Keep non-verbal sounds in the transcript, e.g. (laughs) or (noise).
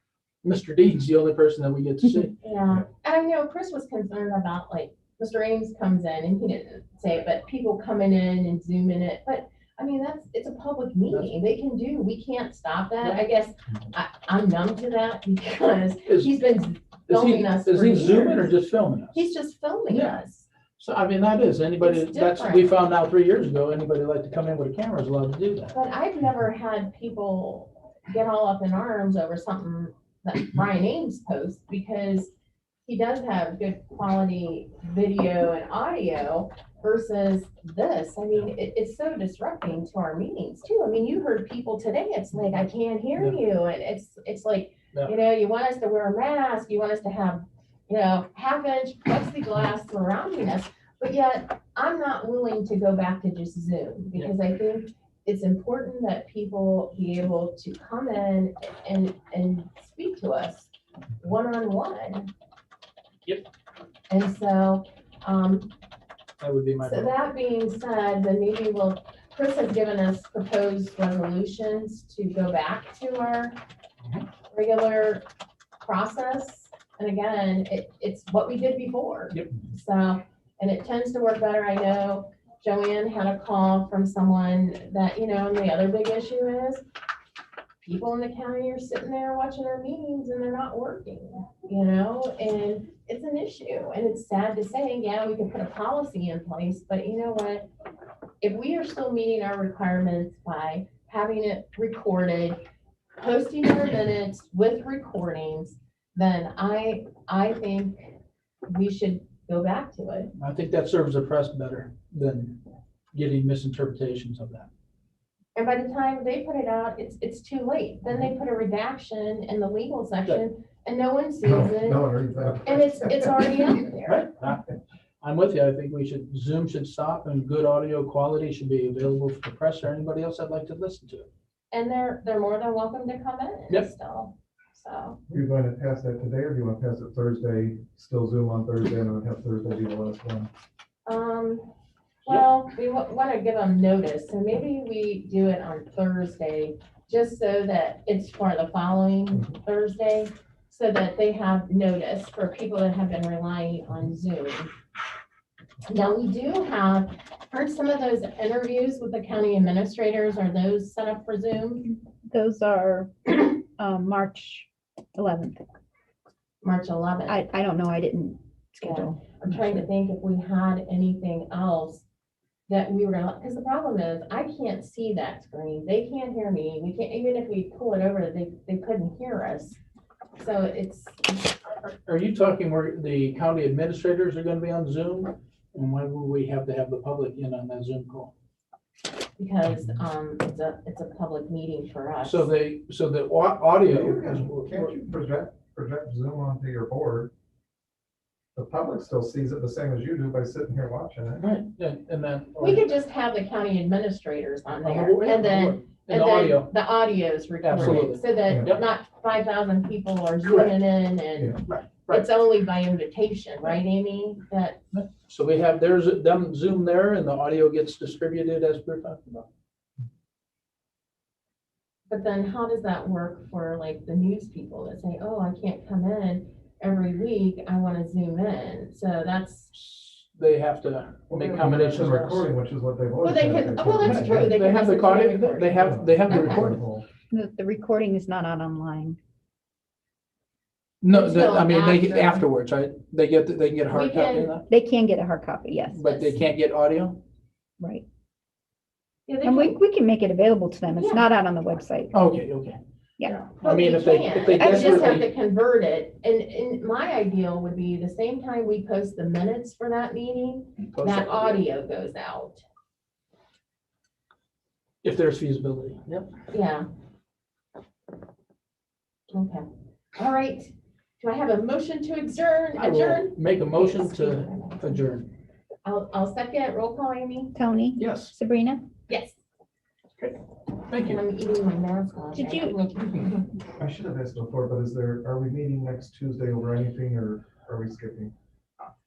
Mr. Dean's the only person that we get to see. Yeah, and I know Chris was concerned about like, Mr. Ames comes in and he didn't say it, but people coming in and zooming it, but I mean, that's, it's a public meeting, they can do, we can't stop that, I guess. I, I'm numb to that because Is, is he's been, he, filming us is for he zooming or years. just filming us? he's just filming Yeah. us. So I mean, that is, anybody, It's that's, we different. found out three years ago, anybody like to come in with a camera is allowed to do that. But I've never had people get all up in arms over something that Brian Ames posts because he does have good quality video and audio versus this. I mean, it, it's so disrupting to our meetings too. I mean, you heard people today, it's like, I can't hear Yeah. you. And it's, it's like, Yeah. you know, you want us to wear a mask, you want us to have, you know, half inch plexiglass surrounding us. But yet I'm not willing to go back to just Zoom because I think it's important that people be able to come in and, and speak to us one-on-one. Yep. And so, um, That would be my. so vote. that being said, then maybe we'll, Chris has given us proposed resolutions to go back to our Mm-hmm. regular process. And again, it, it's what we did before. Yep. So, and it tends to work better. I know Joanne had a call from someone that, you know, and the other big issue is people in the county are sitting there watching our meetings and they're not working, you know, and it's an issue, and it's sad to say, yeah, we can put a policy in place, but you know what? If we are still meeting our requirements by having it recorded, posting our minutes with recordings, then I, I think we should go back to it. I think that serves the press better than getting misinterpretations of that. And by the time they put it out, it's, it's too late. Then they put a redaction in the legal section, and no one sees No, it, no one reads that. and it's, it's already out there. Right? I- I'm with you. I think we should, Zoom should stop and good audio quality should be available for the press or anybody else that'd like to listen to it. And they're, they're more than welcome to come in Yep. still, so. You want to pass that today or do you want to pass it Thursday, still Zoom on Thursday and then have Thursday be the last one? Um, well, we want to give them notice, so maybe we do it on Thursday, just so that it's for the following Thursday, so that they have notice for people that have been relying on Zoom. Now, we do have, aren't some of those interviews with the county administrators, are those set up for Zoom? Those are (clears throat) um, March 11th. March 11th? I, I don't know, I didn't schedule. I'm trying to think if we had anything else that we were gonna, because the problem is, I can't see that screen, they can't hear me, we can't, even if we pull it over, they, they couldn't hear us. So it's, Are you talking where the county administrators are gonna be on Zoom? And why would we have to have the public in on that Zoom call? because, um, it's a, it's a public meeting for us. So they, so the au- You audio. can- Can't is- you project, project Zoom onto your board? The public still sees it the same as you do by sitting here watching it. Right, and and then. Uh-huh. We could just have the county administrators on there, Uh, and then, And and the then audio. the audio's Absolutely. recorded, so Yep. that not five thousand people are Correct. zooming in, and Right, right. it's only by invitation, right, Amy? That, So we have, there's them Zoom there and the audio gets distributed as we're talking about. But then how does that work for like the news people that say, oh, I can't come in every week, I wanna zoom in, so that's, They have to make It's accommodations. a Recording, which is what they've always. they done. can- well, that's true. They have the audio, they have, they have the Okay. recording. The, the recording is not out online. No, the- Until I mean, they get after. afterwards, right? They get, the- they can get a hard We copy of can- that, They can get a hard copy, yes, but they can't get audio? right. yeah, they And we, can, we can make it available to them. Yeah. It's not out on the website. Okay, okay. Yeah. I but we mean, if they, if can, they they just have desperately, to convert it, and, and my ideal would be the same time we post the minutes for that meeting, that audio goes out, if there's feasibility. Yep. yeah. Okay, all right, do I have a motion to adjourn, I adjourn? will make a motion to adjourn. I'll, I'll second, roll call, Amy? Tony, Yes, Sabrina, Yes. thank you. I'm eating my mask off. Did you- (laughs) I should have asked before, but is there, are we meeting next Tuesday over anything or are we skipping?